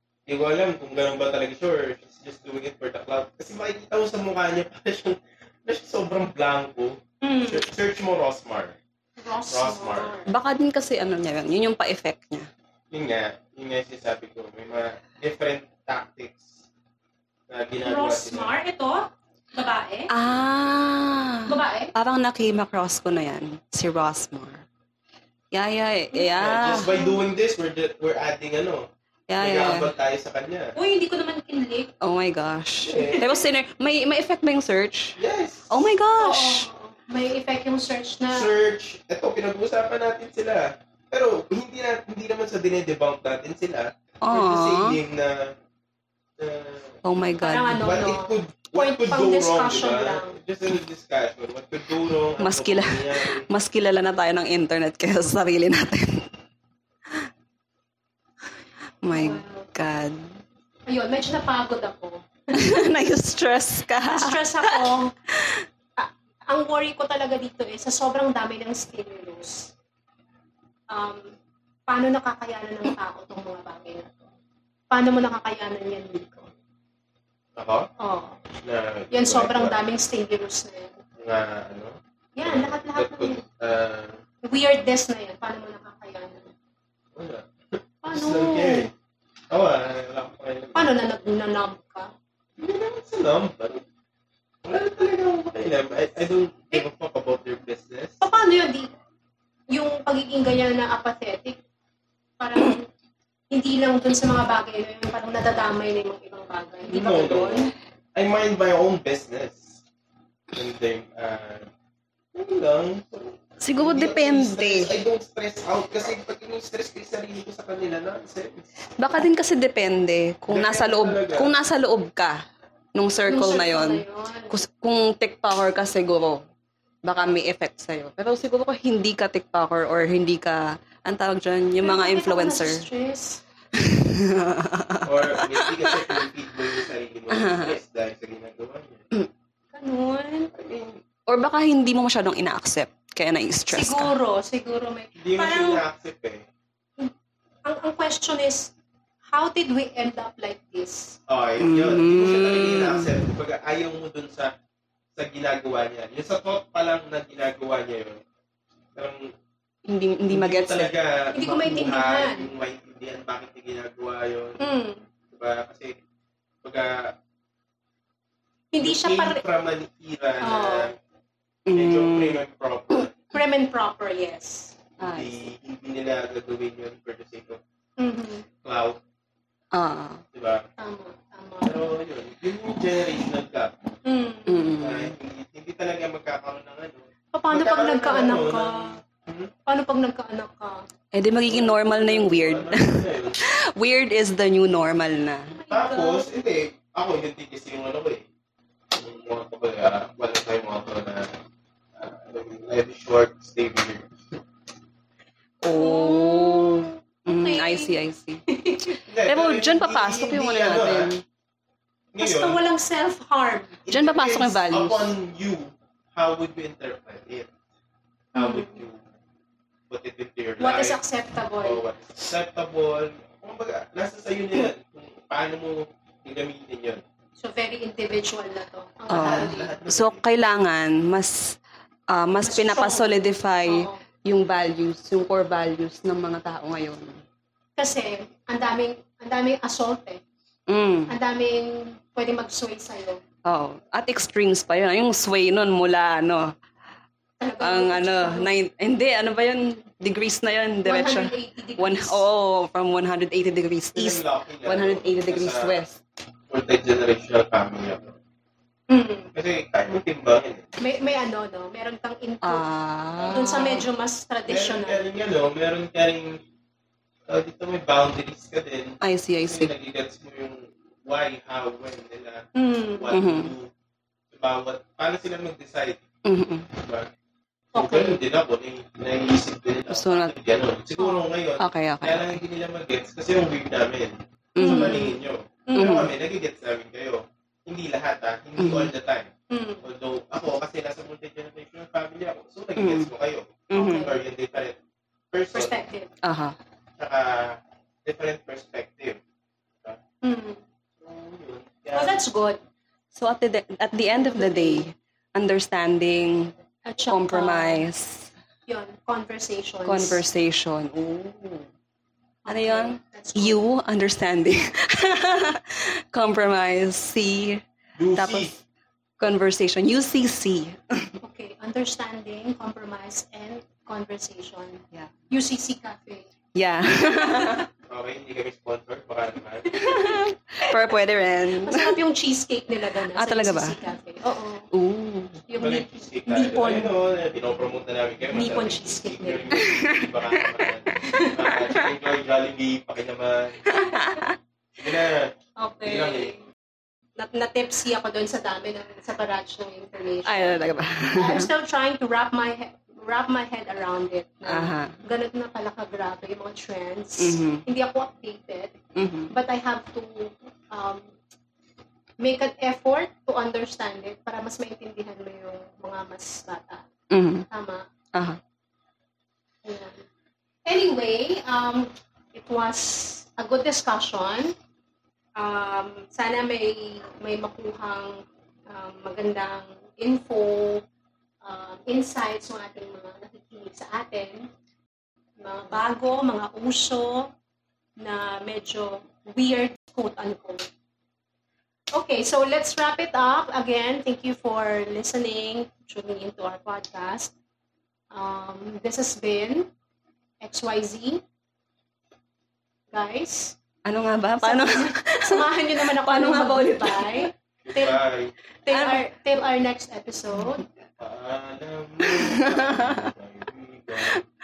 hindi ko alam kung ganun ba talaga sure. She's just doing it for the club. Kasi makikita mo sa mukha niya, parang siyang, parang siyang sobrang blanco. Hmm. Mm. Search, search mo Rosmar. Rosmar. Baka din kasi ano niya, yun, yun yung pa-effect niya. Yun nga, yun nga yung sinasabi ko. May mga different tactics na ginagawa nila. Rosmar, ito? Babae? Ah! Babae? Parang nakima-cross ko na yan. Si Rosmar. Yeah, yeah, Yeah, yeah. Uh, Just by doing this, we're ju- we're adding ano, Yeah, Ah, yeah. nag-aabang tayo sa kanya. Uy, hindi ko naman kinlik. Oh my gosh. Yeah. Tapos, siner- may, may effect ba yung search? Yes! Oh my gosh! Oo. May effect yung search na... Search, ito, pinag-uusapan natin sila. Pero hindi na, hindi naman sa dinedebunk natin sila. We're just Aww. saying na, na Ah. Oh my God. Parang ano, uh, what no? it could Point what could pang go wrong, discussion diba? lang. Just in a discussion, what could go wrong? Mas ano kila- nangyari. Mas kilala na tayo ng internet kaya sa sarili natin. my God. Ayun, medyo napagod ako. Na-stress ka. Stress ako. Ah, ang worry ko talaga dito is sa sobrang dami ng stimulus, um, paano nakakayanan ng tao itong mga bagay na to? Paano mo nakakayanan yan, Nico? Ako? Oh, Na, yan sobrang daming stimulus na yan. Na, ano? Yan, lahat-lahat that na could, yan. uh, Weirdness na yan. Paano mo nakakayanan? wala. Paano? Just don't care. Oo, ah, wala akong pakialam. Paano na nag-numb ka? Hindi naman sa numb, pero wala na talaga akong pakialam. I, I don't give a fuck about their business. Pa- Paano yun? Di, yung pagiging ganyan na apathetic, parang hindi lang dun sa mga bagay na yun, parang nadadamay na yung mga ibang bagay. Di ba No, no. ganun? I mind my own business. And then, uh, yun lang. Siguro Hindi ako depende. stress. I don't stress out kasi pag in-stress ko yung sarili ko sa kanila, nonsense. Baka din kasi depende kung Depende nasa loob talaga. kung nasa loob ka nung Yung circle circle na yon. Kung, kung TikToker ka siguro, baka may effect sa'yo. Pero siguro kung hindi ka TikToker or hindi ka, ang tawag dyan, yung Bakit mga ako influencer. na-stress? Or hindi kasi pinipid mo yung sarili mo ng stress dahil sa ginagawa niya. Ganun. I mean, or baka hindi mo masyadong ina-accept kaya na-stress ka. Siguro, siguro may... hindi mo siya Parang- na-accept eh. Ang, ang question is, how did we end up like this? Okay, Oh, yun. Hindi mo siya talaga Mm. ina-accept. Kumbaga, ayaw mo dun sa sa ginagawa niya. Yung sa thought pa lang na ginagawa niya yun, parang Hindi, hindi magets mo eh. talaga Hindi ko makuha maintindihan. yung maintindihan bakit niya ginagawa yun. Hmm. Diba? Kasi, kumbaga, Hindi you siya came par from an era Oo. na medyo Mm. prim and proper. prim and proper, yes. Ah, Hindi, hindi nila gagawin yun for the sake of Mhm. clout. Ah, Diba? Tama, tama. Pero yun, yun yung generational gap. Hmm. mm. na hindi, hindi talaga magkakaroon ng ano. Paano pag Magkakaroon nagkaanak ng ka? ano, ng- Paano pag nagkaanak ka? Eh di magiging normal na yung weird. Ano na yun. weird is the new normal na. Tapos, hindi, ako yun din kasi yung ano ko eh. Yung mga kumbaga, wala tayong mga to na ah, ano yun, life is short, stay weird. Oh. Mm, Okay. I see, I see. Hindi, Pero hindi- dyan papasok yung ano hindi ano, natin. ah. Ngayon, Basta walang self-harm. it Dyan papasok yung depends values. upon you, how would you interpret it? How would you put it into your What life? is acceptable? Oh, what is acceptable? Kumbaga, nasa sa'yo na yan. Kung paano mo gagamitin yun. So, very individual na to. Ang Oo. oh. Lahat na- Ah, So, kailangan mas ah, mas, Mas pinapasolidify Oo. yung values, yung core values ng mga tao ngayon. Kasi, ang daming, ang daming assault eh. Mm. Ang daming pwede mag-sway sa'yo. Oh, at extremes pa yun. Yung sway nun mula ano, Talagang ang ano, nine, hindi, ano ba yun? Degrees na yun, diretso. 180 degrees. One, oh, from 180 degrees east, Lucky na, 180 degrees nasa west. Multi-generational family ako. Mm. Kasi kaya mo timbangin. May, may ano, no? Meron kang input Ah. dun sa medyo mas Meron ka traditional. rin ano, meron ka rin, ah, dito may boundaries ka din. I see, I Kasi see. nagigets mo yung why, how, when nila, Mm. what Mhm. to do, sa bawat, paano sila mag-decide. Mm-mm. Diba? Okay. Ganun din ako, nai- naiisip din ako. So, nat- Ganun. Siguro ngayon, Okay, okay. kaya lang hindi nila mag-gets kasi yung weird namin. Sa Mm. paningin nyo. Pero Mm-hmm. kami, nagigets namin kayo. Hindi lahat ha, hindi Mhm. all the time. Mm. Although ako kasi nasa multi-generational family ako, so Mm-hmm. nag-gets ko kayo. Mhm. Or yung different person, Perspective. Aha. saka different perspective. Mm. So, yun. Well, Kaya, that's good. So at the, at the end of the day, understanding, At saka, compromise, yun, conversations. conversation. Ooh. Ano yun? U, understanding. Compromise. C, Lucy. Tapos, conversation. UCC. Okay, understanding, compromise, and conversation. Yeah. UCC Cafe. Yeah. Okay, hindi kami sponsor. Baka naman. Pero pwede rin. Masarap yung cheesecake nila doon. eh. Ah, sa talaga ba? UCC Cafe. Oo. Ooh. Yung Balik cheesecake tayo. Nippon. Ayun, oh, pinopromote na namin kayo. Nippon Masarap yung cheesecake cheesecake nila. Baka naman. Baka chicken joy, Jollibee, pakinaman. Sige na. Bilang eh. Okay. Na, na-tipsy ako doon sa dami ng sa barrage ng information. Ay, talaga ba? I'm still trying to wrap my he- wrap my head around it. Na, Aha. Ganun na pala ka-grabe yung mga trends. Mhm. Hindi ako updated, Mhm. but I have to um, make an effort to understand it para mas maintindihan mo yung mga mas bata. Mhm. Tama? Aha. Ayun. Anyway, um, it was a good discussion. Um, sana may may makuhang um, magandang info, um, insights ng ating mga nakikinig sa atin. Mga bago, mga uso na medyo weird, quote-unquote. Okay, so let's wrap it up. Again, thank you for listening, tuning into our podcast. Um, this has been XYZ. Guys, Ano nga ba? Paano? samahan niyo naman ako Paano nung nga ba ulit? mag-goodbye. Till, Bye. till, Ano? our, till our next episode, Paalam mo, kaibigan.